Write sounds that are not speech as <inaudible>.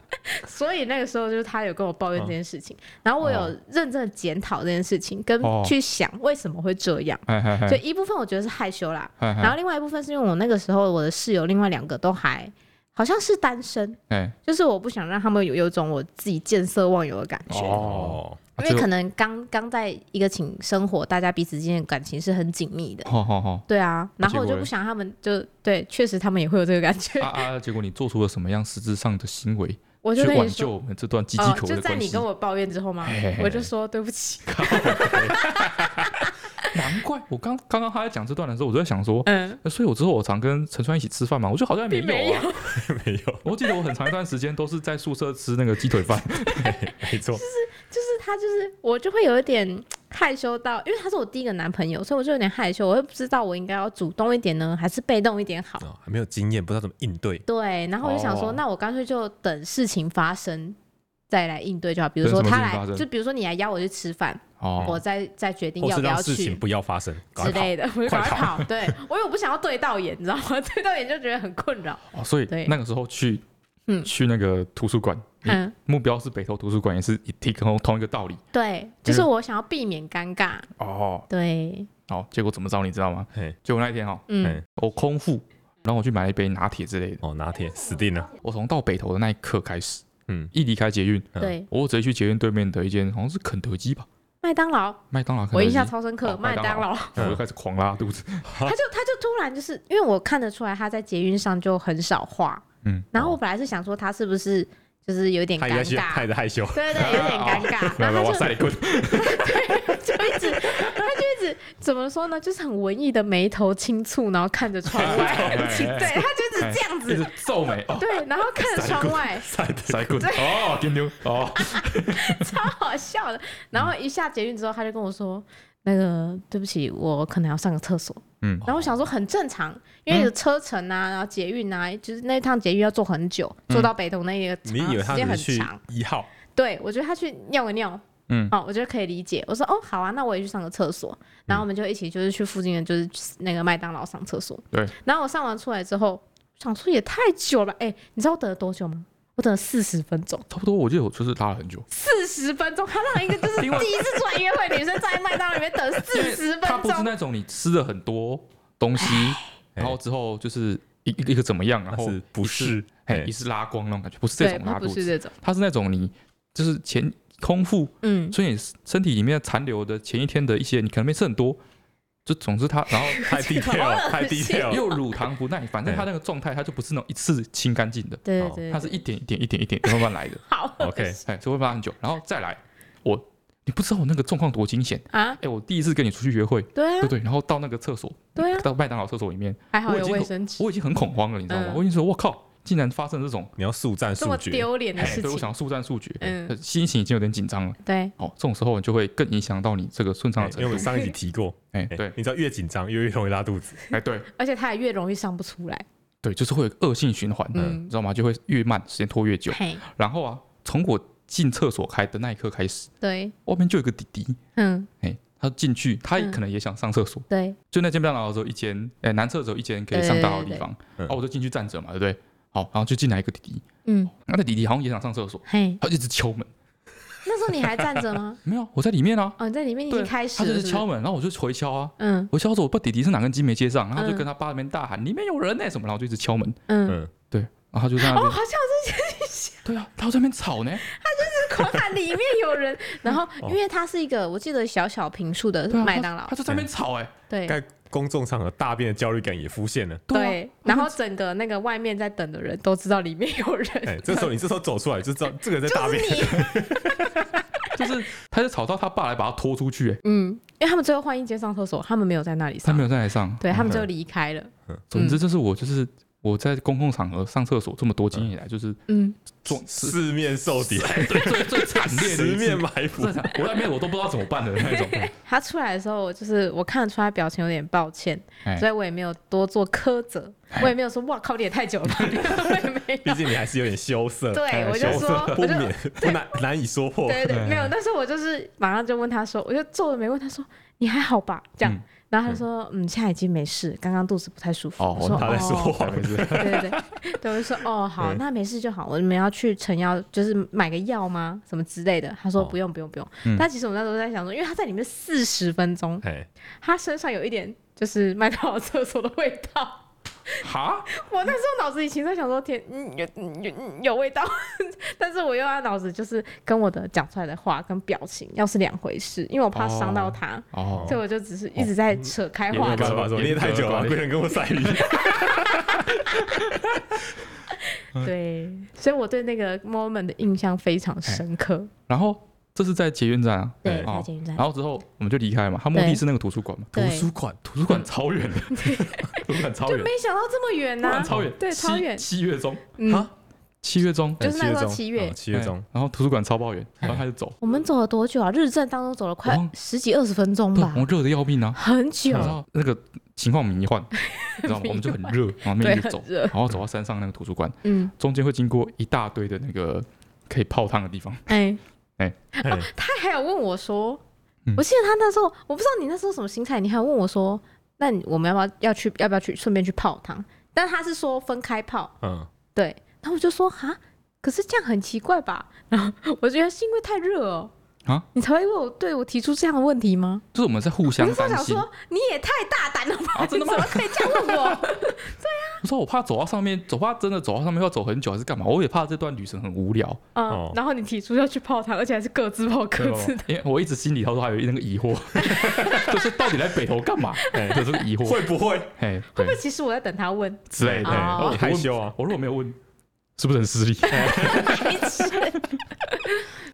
所以那个时候就是他有跟我抱怨这件事情，然后我有嗯哦认真的检讨这件事情，跟哦去想为什么会这样。嘿哎嘿嘿所以一部分我觉得是害羞啦，嘿嘿然后另外一部分是因为我那个时候我的室友另外两个都还好像是单身，哎，就是我不想让他们有有一种我自己见色忘友的感觉，哦，因啊为就可能刚刚在一个寝生活，大家彼此之间的感情是很紧密的。好好好。对啊，然后我结果就嘞不想他们就对，确实他们也会有这个感觉，啊啊！结果你做出了什么样实质上的行为，我就去跟挽你说救。 <laughs> 我们这段岌哦岌，可危就的在关你系跟？我抱怨之后吗嘿嘿？嘿啊我就说对 <laughs> 不起，难怪我刚刚刚他在讲这段的时候，我就在想说，嗯，呃所以我之后我常跟陈川一起吃饭嘛，我就好像也并没没有有啊。， <laughs> 没有，我记得我很长一段时间都是在宿舍吃那个鸡腿 <laughs> 饭，没错，就是他就是我就会有一点害羞到，因为他是我第一个男朋友，所以我就有点害羞，我会不知道我应该要主动一点呢，还是被动一点好。哦还没有经验，不知道怎么应对。对，然后我就想说，哦那我干脆就等事情发生再来应对就好。比如等说什么他事情发来，生就比如说你来邀我去吃饭，我哦，再再决定或要是不让要事情去不要发生，之赶快类的，我就赶快快跑。对，我又不想要对到眼，你知道吗？ <laughs> 对到眼就觉得很困扰。哦所以对那个时候去，嗯去那个图书馆，你嗯，目标是北投图书馆，也是提供同一个道理对，就是我想要避免尴尬。哦。对，好，结果怎么着你知道吗？跑。嘿，结果那一天哦，嗯哎，我空腹，然后我去买了一杯拿铁之类的。哦，拿铁死定了。我从到北投的那一刻开始，嗯，一离开捷运，嗯对，我直接去捷运对面的一间好像是肯德基吧，麦当劳，麦当劳肯我德印基，象超深刻，哦麦麦当当劳。我就开始狂拉肚 <laughs> 子。他就他就突然就是因为我看得出来他在捷运上就很少画，嗯，然后我本来是想说他是不是就是有点他尴也在羞，他尬也，在害羞。对对，有点尴 <laughs> 尬，来然来，后哇他塞，滚！ <laughs> 就就一直他就一直怎么说呢，就是很文艺的眉头轻蹙，然后看着窗外， <laughs> 哎哎哎对，他就一直这样一直子，皱眉哦， <laughs> 对，然后看着窗外，塞的塞棍哦，丢丢哦， <laughs> 好笑的。然后一下捷运之后，他就跟我说：“那个，对不起，我可能要上个厕所。”嗯然后我想说很正常，因为有车程啊，然后捷运啊，就是那一趟捷运要坐很久，坐到北投那一个嗯你以为时他间只很是去长。一号？对，我觉得他去尿个尿，嗯哦，我觉得可以理解。我说哦，好啊，那我也去上个厕所。嗯然后我们就一起就是去附近的，就是那个麦当劳上厕所。对。然后我上完出来之后，想说也太久了吧，哎，你知道我等了多久吗？我等了四十分钟，差不多我记得我就是拉了很久，四十分钟，他让一个就是第一次出来约会的女生在麦当劳里面等四十他分不是钟，哎那种你吃了很多东西，然后之后就是一一个怎么样，然后那是不一次是嘿哎一次拉光那种感觉，不是这对，种他拉不肚是子，这种，它是那种你就是前空腹，嗯，所以你身体里面残留的前一天的一些，你可能没吃很多，就总之它，然 <laughs> 后太 detail，太心 detail，又乳糖不耐，反正它那个状态它就不是那种一次清干净的，对对好对，它是一点一点一点一点慢慢来 <laughs> 的，好 OK 哎，所以会拉很久，然后再来我。你不知道我那个状况多惊险！啊，哎、我第一次跟你出去约会，对对不啊，对？然后到那个厕所，对啊，到麦当劳厕所里面，还好我已有经卫恐生纸，我已经很恐慌了，你知道吗？嗯我已经说，我靠，竟然发生这种，你要速战这么速决。丢脸的哎事对我情，想速战速决，嗯呃心情已经有点紧张了。对，哦，这种时候你就会更影响到你这个顺畅哎的因为我程们度。 <laughs> 上一集提过，哎，哎对，你知道越紧张越越容易拉肚子，哎，对，而且他也越容易上不出来，对，就是会有恶性循环，嗯嗯，知道吗？就会越慢，时间拖越久。嘿，然后啊，从我进厕所开的那一刻开始，对，外面就有一个弟弟，嗯，哎，他进去，他也嗯可能也想上厕所，对，就那间麦当劳只有一间，哎，男厕只有一间可以上大号的地方，对对对对哦，我就进去站着嘛，对不对？好，然后就进来一个弟弟，哦嗯，那个弟弟好像也想上厕所，嘿，他就一直敲门，那时候你还站着 <laughs> 吗？没有，我在里面啊。哦，你在里面已对，经开始他了，就是不敲门，然后我就回敲啊，嗯我敲着我不知道弟弟是哪根筋没接上，然后他就嗯跟他爸那边大喊、里面有人呢、什么，然后我就一直敲门，嗯，嗯，对，然后他就在那哦，边，好像对啊，他在那边吵呢，口喊里面有人， <laughs> 然后因为它是一个我记得小小平数的哦对啊，麦当劳嗯他，他就在那边吵哎、对在公众场合大便的焦虑感也浮现了。啊对，然后整个那个外面在等的人都知道里面有人，哎，这 <laughs> 时候你这时候走出来就知道这个人在大便，就是他就吵到他爸来把他拖出去、哎，嗯，因为他们最后换一间上厕所，他们没有在那里他上没，有再来上，对他们就对离开了，总之这是我就是我在公共场合上厕所这么多经验以来， <laughs> 就是嗯，撞是四面受敌，最最最惨 <laughs> 烈的十一次面。埋伏这。惨我在面我都不知道怎么办的那 <laughs> 种，他出来的时候，我就是我看得出他表情有点抱歉，哎所以我也没有多做苛责，哎我也没有说哇靠，你也太久了吧，我也没 <laughs> 毕有。竟你还是有点羞涩，对哎我就羞涩说不我就免不难难以说破。对对对，没有。但是我就是马上就问他说，我就皱着眉问他说：“你还好吧？”这样，嗯然后他说：“嗯，现在已经没事，刚刚肚子不太舒服。哦我说：“他在说哦谎，对对对，对，我就说哦好，那没事就好。我们要去成药，就是买个药吗？什么之类的。他说哦不用不用不用。嗯但其实我那时候在想说，因为他在里面四十分钟，哎，他身上有一点就是麦当劳厕所的味道。 <laughs> 哈，我那时候脑子里其实在想说，天，嗯有嗯有嗯有味道， <laughs> 但是我又要脑子就是跟我的讲出来的话跟表情要是两回事，因为我怕伤到他。哦，所以我就只是一直在扯开也没话有题，办法说，你也太久了，贵人跟我赛鱼。对，所以我对那个 moment 的印象非常深刻。然后这是在捷运站啊，对，哦在捷运站然。后之后我们就离开嘛，他目的是那个图书馆嘛，对 <laughs> 图书馆图书馆超远的， <laughs> 图书馆超就远，没想到这么远突啊呐、然啊超远，对，七超远，七月中，嗯，七月中，就是那时候哎七月哦七月中哎，然后图书馆超爆远，然后他就走，我们走了多久啊？日正当中走了快我忘十几二十分钟哦对，吧我，热的要命啊，很你久 <laughs> 知。道那个情况迷 <laughs> 幻，你知道吗？我们就很热，然后对面就走很，热然后走到山上那个图书馆，嗯，中间会经过一大堆的那个可以泡汤的地 <laughs> 方，哎、哎他还有问我说，嗯我记得他那时候，我不知道你那时候什么心态，你还有问我说，那你我们要不要要去要不要去顺便去泡汤？但他是说分开泡，嗯，对，然后我就说哈，可是这样很奇怪吧？然后我觉得是因为太热哦。啊，你才会为我对我提出这样的问题吗？就是我们在互我相那时候担想心。说，你也太大胆了吧？啊真的吗你怎么可以这样 <laughs> 问我？我说我怕走到上面，走怕真的走到上面要走很久还是干嘛？我也怕这段旅程很无 <laughs> 聊，嗯哦，然后你提出要去泡汤，而且还是各自泡各自的。因为我一直心里头都还有那个疑 <laughs> 惑，就是到底来北投干嘛？哎有这个疑惑，会不会？哎哎，会不 <laughs> 对会其实我在等他问？之类的。哦然后我 <laughs> 害羞啊我如果没有问，是不是很失 <laughs> 礼？是